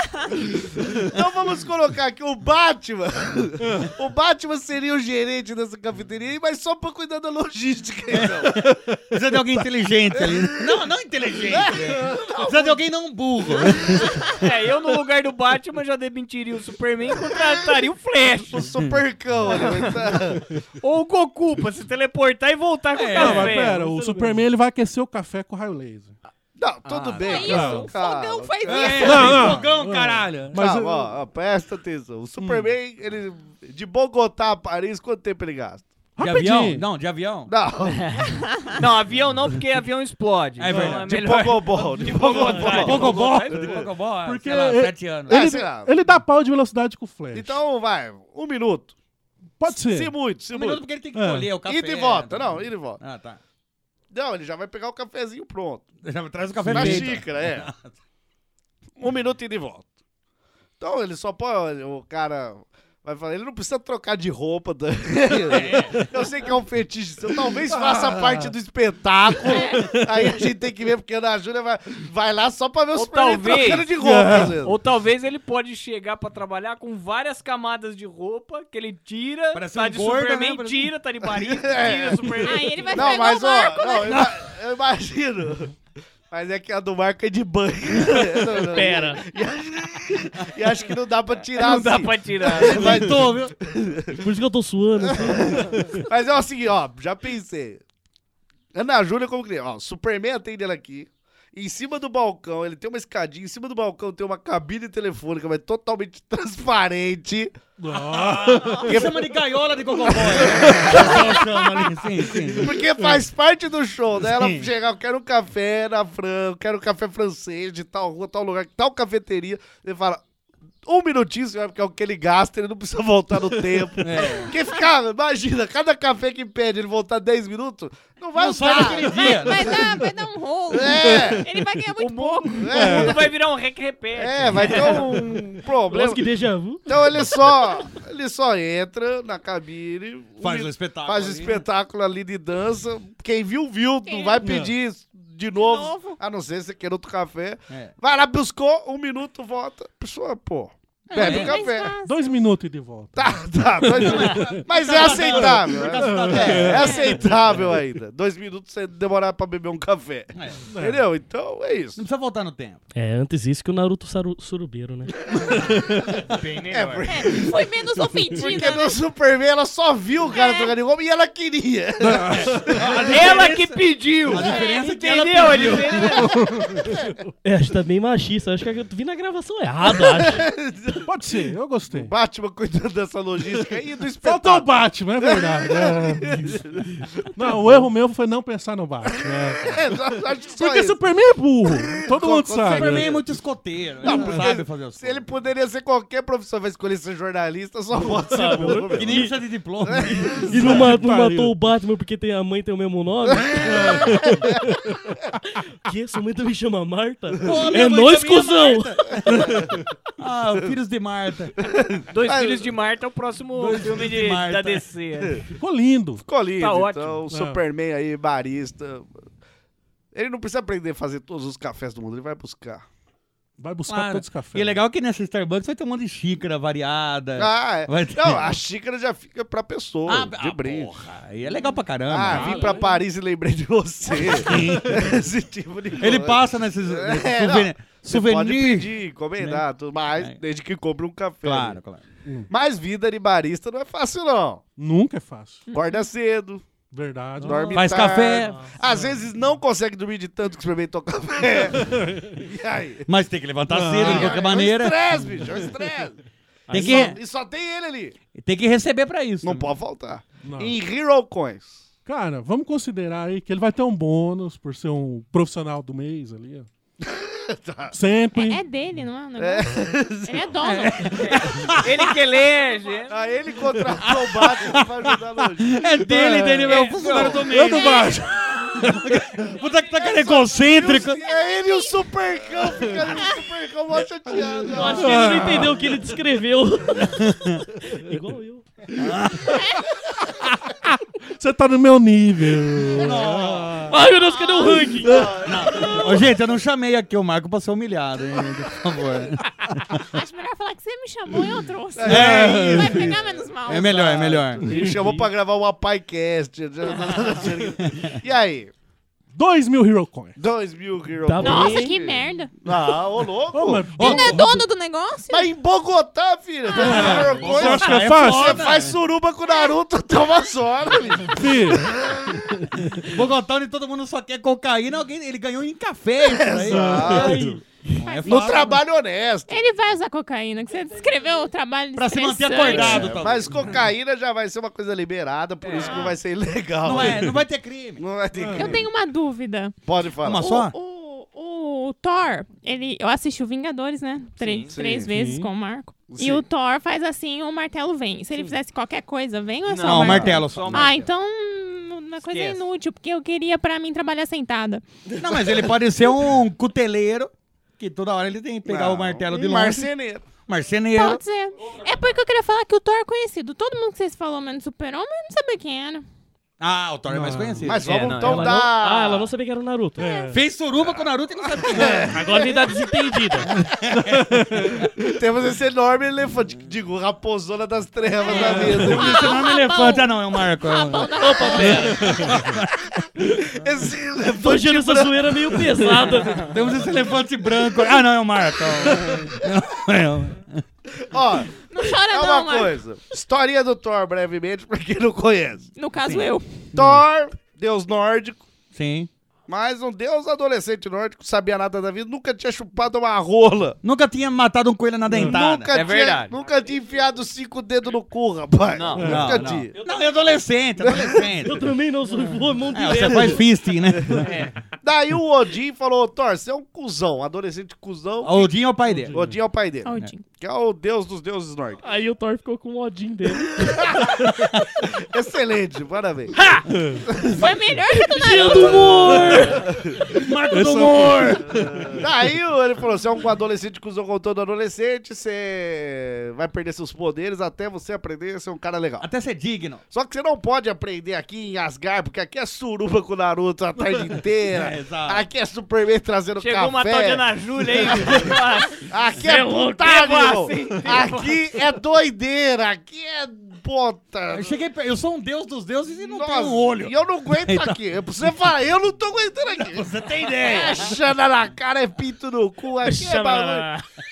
então vamos colocar aqui o Batman. O Batman seria o gerente dessa cafeteria, aí, mas só pra cuidar da logística, então. Precisa de alguém inteligente ali. Não, não inteligente. né? Precisa de alguém não burro. É, eu no lugar do Batman já demitiria o Superman e contrataria o Flash. O supercão. né? Mas tá- Ou o Goku pra se teleportar e voltar É, com o Não, mas café. pera, o Superman ele vai aquecer o café com raio laser. Ah, Não, tudo bem. É isso, calma, o calma. fogão faz É, isso. Não, não. fogão, caralho. Mas Calma, eu- ó, ó, presta atenção. O Superman, ele. De Bogotá a Paris, quanto tempo ele gasta? De Rapidinho. avião? Não, de avião. Não, Não, avião não, porque avião explode. É Então verdade. de melhor- Pogobol. De Pogobol. Pogobó? é, De Pogobó, Porque sei lá, ele- sete anos. Tá É, Ele, sei lá. ele dá pau de velocidade com o Flash. Então vai, um minuto. Pode ser. Se muito, se Um minuto muito. porque ele tem que É. colher o café. Ida e volta, não, ida e volta. Ah, tá. Não, ele já vai pegar o cafezinho pronto. Já traz o café Na feito. xícara, é. Um minuto e de volta. Então ele só pode. O cara vai falar, ele não precisa trocar de roupa. da- Eu sei que é um fetiche seu, talvez faça parte do espetáculo. Aí a gente tem que ver, porque a Ana Júlia vai, vai lá só pra ver os Ou Superman talvez- É. trocando de roupa. às vezes. Ou talvez ele pode chegar pra trabalhar com várias camadas de roupa que ele tira, Parece tá um É. de gordo, Superman, né? Parece- tira, tá de barista, tira Superman. Aí ele vai Não, pegar mas o ó, barco, não, né? eu ima- eu imagino. Mas é que a do Marco é de banho. Não, não. Pera. E acho- E acho que não dá pra tirar Não dá assim. pra tirar. né? Mas, Tô, viu? Por isso que eu tô suando. mas é o seguinte, ó, já pensei. Ana Júlia como que Ó, Superman atende ela aqui. Em cima do balcão, ele tem uma escadinha. Em cima do balcão tem uma cabine telefônica, mas totalmente transparente. Chama de gaiola de cocobó. né? Chama ali, sim, sim. Porque faz parte do show, né? Ela chega, eu quero um café na Fran, eu quero um café francês de tal rua, tal lugar, tal cafeteria. Ele fala, um minutinho, senhora, porque é o que ele gasta, ele não precisa voltar no tempo. É. Porque ficar, imagina, cada café que pede ele voltar 10 minutos, não vai Não sai usar. daquele dia. Vai dar, vai dar um rolo. É. Ele vai ganhar muito pouco. É, Tudo vai virar um rec repete. é, vai ter um problema. Parece que déjà vu. Então ele só, ele só entra na cabine, um Faz mi- um espetáculo. faz o ali. espetáculo ali de dança. Quem viu, viu. Não Quem- vai pedir de novo. novo. A não ser se você quer outro café. É. Vai lá, buscou, um minuto, volta. Pessoa, pô, bebe é. o Mas café. faz. Dois minutos e de volta. Tá, tá. Mas, mas é aceitável. né? É, é aceitável ainda. Dois minutos você demorar pra beber um café. Entendeu? Então é isso. é. Não precisa voltar no tempo. É, antes isso que o Naruto saru, Surubeiro, né? Bem melhor. É, porque, É, foi menos porque ofendida, né? no Superman ela é só viu o cara trocando de roupa e ela queria. é Ela que pediu! A diferença é que ela Entendeu? A diferença- É, acho que tá bem machista. Acho que eu vi na gravação errada, acho. Pode ser, eu gostei. Batman cuidando dessa logística e do Faltou o espetáculo. Batman, é verdade. é. Não, o erro meu foi não pensar no Batman. é. É, só- acho que só Porque isso. Superman é burro. Todo mundo sabe. Superman é muito escoteiro. Não, Ele não porque sabe fazer as Se ele coisas. poderia ser qualquer profissão, vai escolher ser jornalista, só pode ser burro. Que meu. nem precisa de diploma. É. E não, ma- não pariu. matou o Batman porque tem a mãe tem o mesmo nome? que? Sua mãe também chama Marta? Pô, minha é mãe nóis, também é cuzão! Ah, filhos de Marta. Dois Filhos de Marta é o próximo filme de, de Marta. da DC. Ficou lindo. Ficou lindo, Tá então, ótimo. É. o Superman aí, barista. Ele não precisa aprender a fazer todos os cafés do mundo, ele vai buscar. Vai buscar Claro. todos os cafés. E é legal que nessa Starbucks vai ter um monte de xícara variada. Ah, é. Vai ter- Não, a xícara já fica pra pessoa, Ah, de ah, brinde. porra. Aí é legal pra caramba. Ah, vim pra Paris e lembrei de você. Esse tipo de coisa. Ele passa nesses nesses É, não. souvenir. Você pode souvenir. pedir, encomendar, tudo mais, É. desde que compre um café. Claro, claro. Mas vida de barista não é fácil, não. Nunca é fácil. Acorda cedo, Verdade. dorme Ah. Faz tarde. café. Às vezes não consegue dormir de tanto que experimentou café. e aí? Mas tem que levantar cedo de qualquer É um maneira. estresse, bicho, é um estresse. Tem Só- que, E só tem ele ali. tem que receber pra isso. Não né? pode faltar. Não. Em Hero Coins. Cara, vamos considerar aí que ele vai ter um bônus por ser um profissional do mês ali, ó. Tá. Sempre. É, é dele, não é? um negócio? Ele é dono. Ele que elege. Aí ele contratou o Batman pra ajudar no jogo. É dele, dele, meu. Funcionário do meio. do baixo. Puta que tá cara egocêntrico. É ele e o Supercão ficando no Supercão mó chateado. Eu acho que ele não entendeu o que ele descreveu. Igual eu. Você tá no meu nível. Ai, meu Deus, cadê o ranking? Ô, gente, eu não chamei aqui o Marco pra ser humilhado, hein, gente, por favor. Acho melhor falar que você me chamou e eu trouxe. É, Vai pegar menos mal. é melhor, é melhor. Ele chamou pra gravar uma podcast. e aí? 2 mil Hero Coins. 2 mil Hero Tá Coins. Nossa, Bem. que merda. Ah, ô louco. Ô, mas Ô, Ele é dono do negócio? Mas em Bogotá, filho. Hero Coins, você acha que Ah, é é fácil? Você faz suruba com o Naruto, toma zona, bicho. Filho, Bogotá, onde todo mundo só quer cocaína, alguém, ele ganhou em café. Isso aí. Exato. Não é No fácil. trabalho honesto. Ele vai usar cocaína, que você descreveu o trabalho Pra se manter estressante. acordado, talvez. Mas cocaína já vai ser uma coisa liberada, por isso que não vai ser ilegal. Não, é, não vai ter crime. Não vai ter crime. Eu tenho uma dúvida. Pode falar. Uma só? O, o- o Thor, ele, eu assisti o Vingadores, né? Três- três vezes com o Marco. Sim. E o Thor faz assim, o martelo vem. Se ele fizesse qualquer coisa, vem ou é só Não, o o martelo só. Ah, então hum, uma coisa Esquece. inútil, porque eu queria pra mim trabalhar sentada. Não, mas ele pode ser um cuteleiro, que toda hora ele tem que pegar Não. o martelo E de longe. Um Marceneiro. Marceneiro. Pode ser. É porque eu queria falar que o Thor é conhecido. Todo mundo que vocês falaram, menos o Super-Homem, eu não sabia quem era. Ah, o Thor é mais conhecido. Mas É, vamos não, então Ela dar. não- Ah, ela não sabia que era o Naruto. É. Fez suruba com o Naruto e não sabe quem é. Agora vem da desentendida. Temos esse enorme elefante, digo, raposona das trevas na mesa. Esse nome é elefante. Ah, não, é o Marco. é o- Esse Tô elefante achando essa zoeira meio pesada. Temos esse elefante branco. Ah, não, é o Marco. Não, é o- Ó, Não chora é não, uma Marco. coisa. Historinha do Thor, brevemente, pra quem não conhece. No caso, eu. Thor, deus nórdico, Sim. mas um deus adolescente nórdico, sabia nada da vida, nunca tinha chupado uma rola. Nunca tinha matado um coelho na dentada. Nunca, é tinha, verdade. nunca tinha enfiado cinco dedos no cu, rapaz. Não, nunca não, tinha. Não, é adolescente, adolescente. Eu também não sou vou mão É, você direto. faz fisting, né? Daí o Odin falou: Thor, você é um cuzão, adolescente cuzão. O Odin é o pai dele. Odin é o pai dele, Odin. que é o deus dos deuses nórdicos. Aí o Thor ficou com o Odin dele. Excelente, parabéns. Foi melhor que do Dia Naruto. do humor! Marco do humor! Daí o- ele falou: você é um adolescente cuzão com todo adolescente, você vai perder seus poderes até você aprender a ser um cara legal. Até ser digno. Só que você não pode aprender aqui em Asgard, porque aqui é suruba com o Naruto a tarde inteira. É, exato. aqui é Superman trazendo Chegou café. uma tal de Ana Júlia aí. Aqui é assim, putagem, irmão. Aqui é doideira. Aqui é bota. Eu, cheguei, per- eu sou um deus dos deuses e não Nossa, tenho um olho. Então. E eu não aguento aqui. Você fala, eu não tô aguentando aqui. Você tem ideia. É chana na cara, é pinto no cu, aqui é bagulho.